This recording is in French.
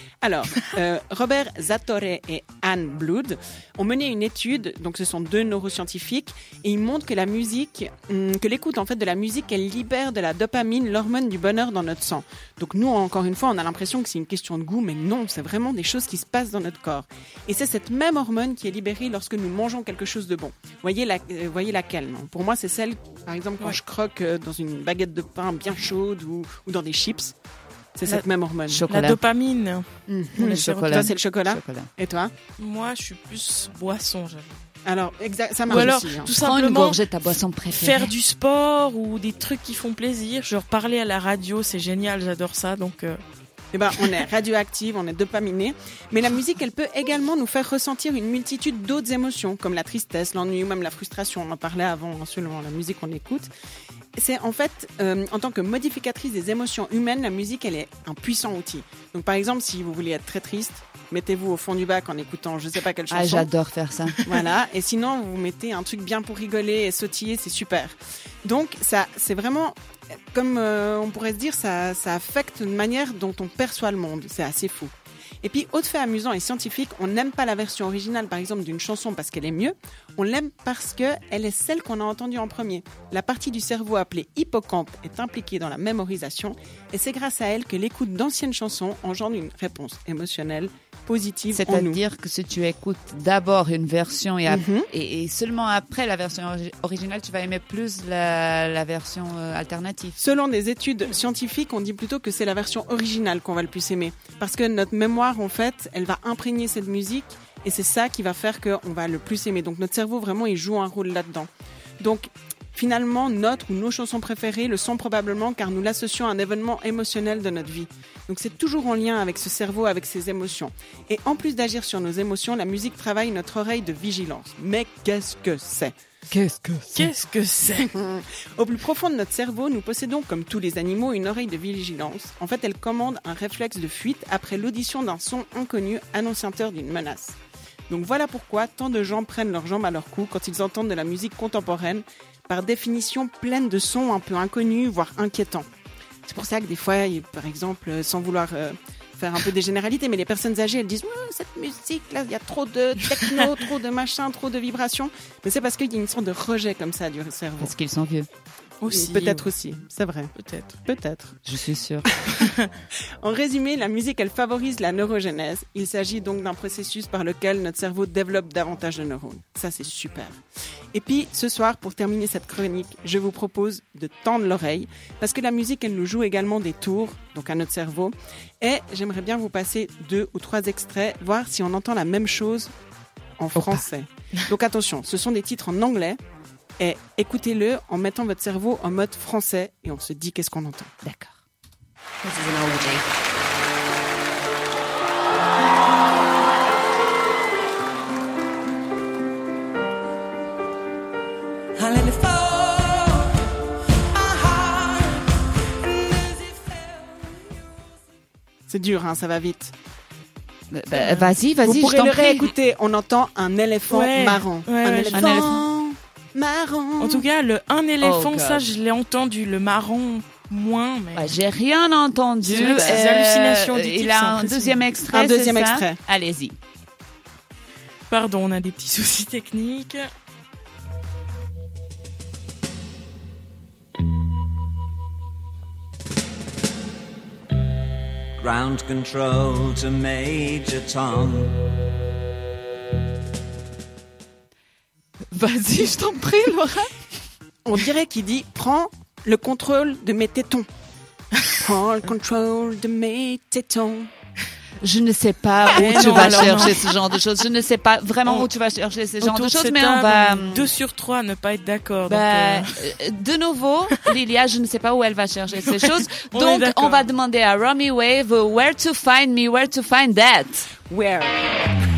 Alors, euh, Robert Zatorre et Anne Blood ont mené une étude, donc ce sont deux neuroscientifiques, et ils montrent que la musique, hum, que l'écoute en fait de la musique, elle libère de la dopamine, l'hormone du bonheur dans notre sang. Donc nous, encore une fois, on a l'impression que c'est une question de goût, mais non, c'est vraiment des choses qui se passent dans notre corps. Et c'est cette même hormone qui est libérée lorsque nous mangeons quelque chose de bon. Voyez, la, euh, voyez laquelle non Pour moi, c'est celle, par exemple, quand Ouais. je croque euh, dans une baguette de pain bien chaude ou, ou dans des chips. C'est La- Mm. cette même hormone. Chocolat. La dopamine. Mhm. Le Toi, chocolat. c'est le chocolat. Chocolat. Et toi Moi, je suis plus boisson, j'avoue. Alors, exact, ça Ou marche alors, aussi. hein. tout Prends une simplement, gorgée de ta boisson préférée. faire du sport ou des trucs qui font plaisir. Genre parler à la radio, c'est génial, j'adore ça. Donc euh, Eh ben, on est radioactive, on est dopaminé. Mais la musique, elle peut également nous faire ressentir une multitude d'autres émotions, comme la tristesse, l'ennui ou même la frustration. On en parlait avant, hein, selon la musique qu'on écoute. C'est en fait, euh, en tant que modificatrice des émotions humaines, la musique, elle est un puissant outil. Donc, par exemple, si vous voulez être très triste, mettez-vous au fond du bac en écoutant je sais pas quelle Ah, chanson. j'adore faire ça. Voilà. Et sinon, vous mettez un truc bien pour rigoler et sautiller, c'est super. Donc, ça, c'est vraiment, comme euh, on pourrait se dire, ça, ça affecte une manière dont on perçoit le monde. C'est assez fou. Et puis, autre fait amusant et scientifique, on n'aime pas la version originale, par exemple, d'une chanson parce qu'elle est mieux. On l'aime parce que elle est celle qu'on a entendue en premier. La partie du cerveau appelée hippocampe est impliquée dans la mémorisation et c'est grâce à elle que l'écoute d'anciennes chansons engendre une réponse émotionnelle positive en nous. C'est-à-dire que si tu écoutes d'abord une version et, ap- Mhm. et, et seulement après la version orgi- originale, tu vas aimer plus la, la version euh, alternative. Selon des études scientifiques, on dit plutôt que c'est la version originale qu'on va le plus aimer. Parce que notre mémoire, en fait, elle va imprégner cette musique et c'est ça qui va faire qu'on va le plus aimer. Donc notre cerveau, vraiment, il joue un rôle là-dedans. Donc finalement, notre ou nos chansons préférées le sont probablement car nous l'associons à un événement émotionnel de notre vie. Donc c'est toujours en lien avec ce cerveau, avec ses émotions. Et en plus d'agir sur nos émotions, la musique travaille notre oreille de vigilance. Mais qu'est-ce que c'est Qu'est-ce que c'est Qu'est-ce que c'est Au plus profond de notre cerveau, nous possédons, comme tous les animaux, une oreille de vigilance. En fait, elle commande un réflexe de fuite après l'audition d'un son inconnu annonciateur d'une menace. Donc voilà pourquoi tant de gens prennent leurs jambes à leur cou quand ils entendent de la musique contemporaine, par définition pleine de sons un peu inconnus, voire inquiétants. C'est pour ça que des fois, il- par exemple, euh, sans vouloir euh, faire un peu des généralités, mais les personnes âgées, elles disent Ouais, cette musique là, il y a trop de techno, trop de machin, trop de vibrations. Mais c'est parce qu'il y a une sorte de rejet comme ça du cerveau. Parce qu'ils sont vieux, Aussi. Peut-être aussi, c'est vrai, Peut-être. peut-être. je suis sûre. En résumé, la musique, elle favorise la neurogenèse. Il s'agit donc d'un processus par lequel notre cerveau développe davantage de neurones. Ça, c'est super. Et puis, ce soir, pour terminer cette chronique, je vous propose de tendre l'oreille, parce que la musique, elle nous joue également des tours, donc à notre cerveau. Et j'aimerais bien vous passer deux ou trois extraits, voir si on entend la même chose en français. Donc attention, ce sont des titres en anglais. Et écoutez-le en mettant votre cerveau en mode français et on se dit qu'est-ce qu'on entend. D'accord. This is an oldie. I let it fall. My heart. And as it fell. C'est dur, hein, ça va vite. Euh, bah, vas-y, Vous vas-y, je pourrez t'en le prie. réécouter. On entend un éléphant Ouais. marron. Ouais, un, ouais, éléphant un éléphant. marron. En tout cas, le un éléphant, Oh, God. ça, je l'ai entendu. Le marron, moins, mais. Bah, j'ai rien entendu. Euh, C'est vrai que ces hallucinations auditives, Il c'est a un impressionnant. deuxième extrait. Un c'est deuxième ça extrait. Allez-y. Pardon, on a des petits soucis techniques. Ground control to Major Tom. Vas-y, je t'en prie, Laura. On dirait qu'il dit prends le contrôle de mes tétons. Prends le contrôle de mes tétons. Je ne sais pas où Eh tu non, vas alors chercher ce genre de choses. Je ne sais pas vraiment On- où tu vas chercher ce genre Autour de de choses, cette mais on table, euh, va. hum, est Deux sur trois à ne pas être d'accord. donc, Bah, euh, euh, de nouveau, Lilia, je ne sais pas où elle va chercher ces choses. on est Donc, d'accord. on va demander à Romy Wave euh, where to find me, where to find that. Where?